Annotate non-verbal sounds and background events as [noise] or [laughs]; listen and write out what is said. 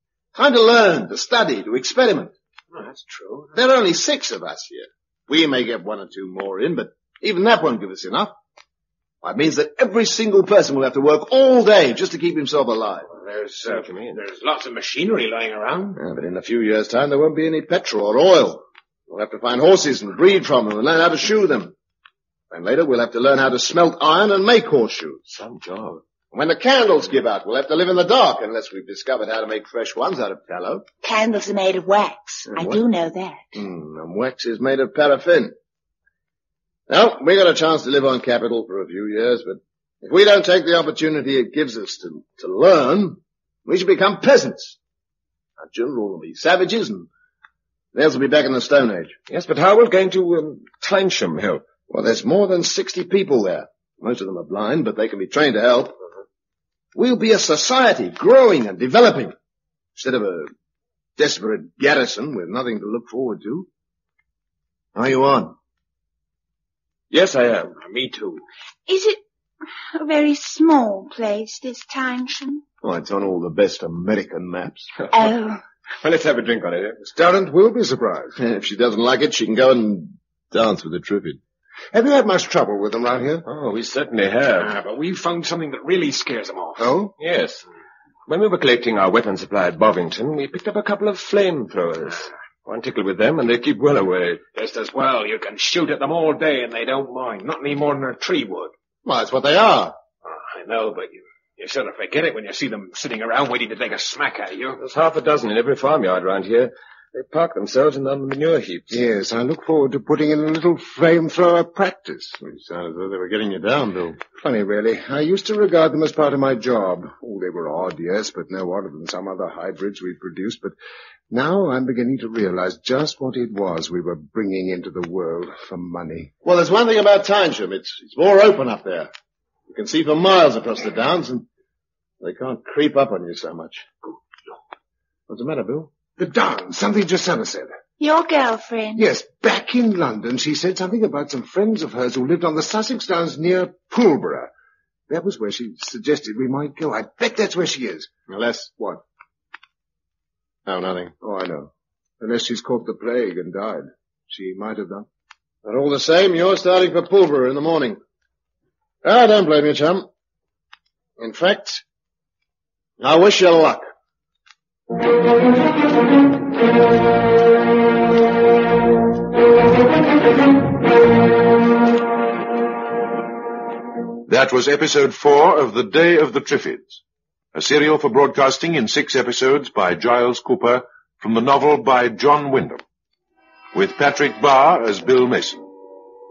Time to learn, to study, to experiment. Oh, that's true. There are only six of us here. We may get one or two more in, but even that won't give us enough. It means that every single person will have to work all day just to keep himself alive. There's, uh, there's lots of machinery lying around. Yeah, but in a few years' time, there won't be any petrol or oil. We'll have to find horses and breed from them and learn how to shoe them. And later, we'll have to learn how to smelt iron and make horseshoes. Some job. When the candles give out, we'll have to live in the dark unless we've discovered how to make fresh ones out of tallow. Candles are made of wax. I what? do know that. Mm, and wax is made of paraffin. Now, we got a chance to live on capital for a few years, but if we don't take the opportunity it gives us to, to learn, we should become peasants. Our children will be savages and theirs will be back in the Stone Age. Yes, but how will going to um, Tynesham help? Well, there's more than 60 people there. Most of them are blind, but they can be trained to help. We'll be a society growing and developing instead of a desperate garrison with nothing to look forward to. Are you on? Yes, I am. Me too. Is it a very small place, this Tynesham? Oh, it's on all the best American maps. [laughs] Oh, Well, let's have a drink on it. eh? Miss Durrant will be surprised. [laughs] if she doesn't like it, she can go and dance with the Triffid. Have you had much trouble with them round here? Oh, we certainly have. Ah, but we've found something that really scares them off. Oh? Yes. When we were collecting our weapon supply at Bovington, we picked up a couple of flamethrowers. One tickled with them, and they keep well away. Just as well, you can shoot at them all day and they don't mind. Not any more than a tree would. Well, that's what they are. Oh, I know, but you, you sort of forget it when you see them sitting around waiting to take a smack at you. There's half a dozen in every farmyard round here. They park themselves in the manure heaps. Yes, I look forward to putting in a little flamethrower practice. You sound as though they were getting you down, Bill. Funny, really. I used to regard them as part of my job. Oh, they were odd, yes, but no odder than some other hybrids we produced. But now I'm beginning to realize just what it was we were bringing into the world for money. Well, there's one thing about Tynesham. It's, it's more open up there. You can see for miles across the downs and they can't creep up on you so much. What's the matter, Bill? The Downs, something Josella said. your girlfriend? Yes, back in London, she said something about some friends of hers who lived on the Sussex Downs near Pulborough. That was where she suggested we might go. I bet that's where she is. Unless, What? oh, nothing. Oh, I know. Unless she's caught the plague and died. She might have done. But all the same, you're starting for Pulborough in the morning. I don't blame you, chum. In fact, I wish you luck. That was episode four of The Day of the Triffids, a serial for broadcasting in six episodes by Giles Cooper from the novel by John Wyndham, with Patrick Barr as Bill Mason.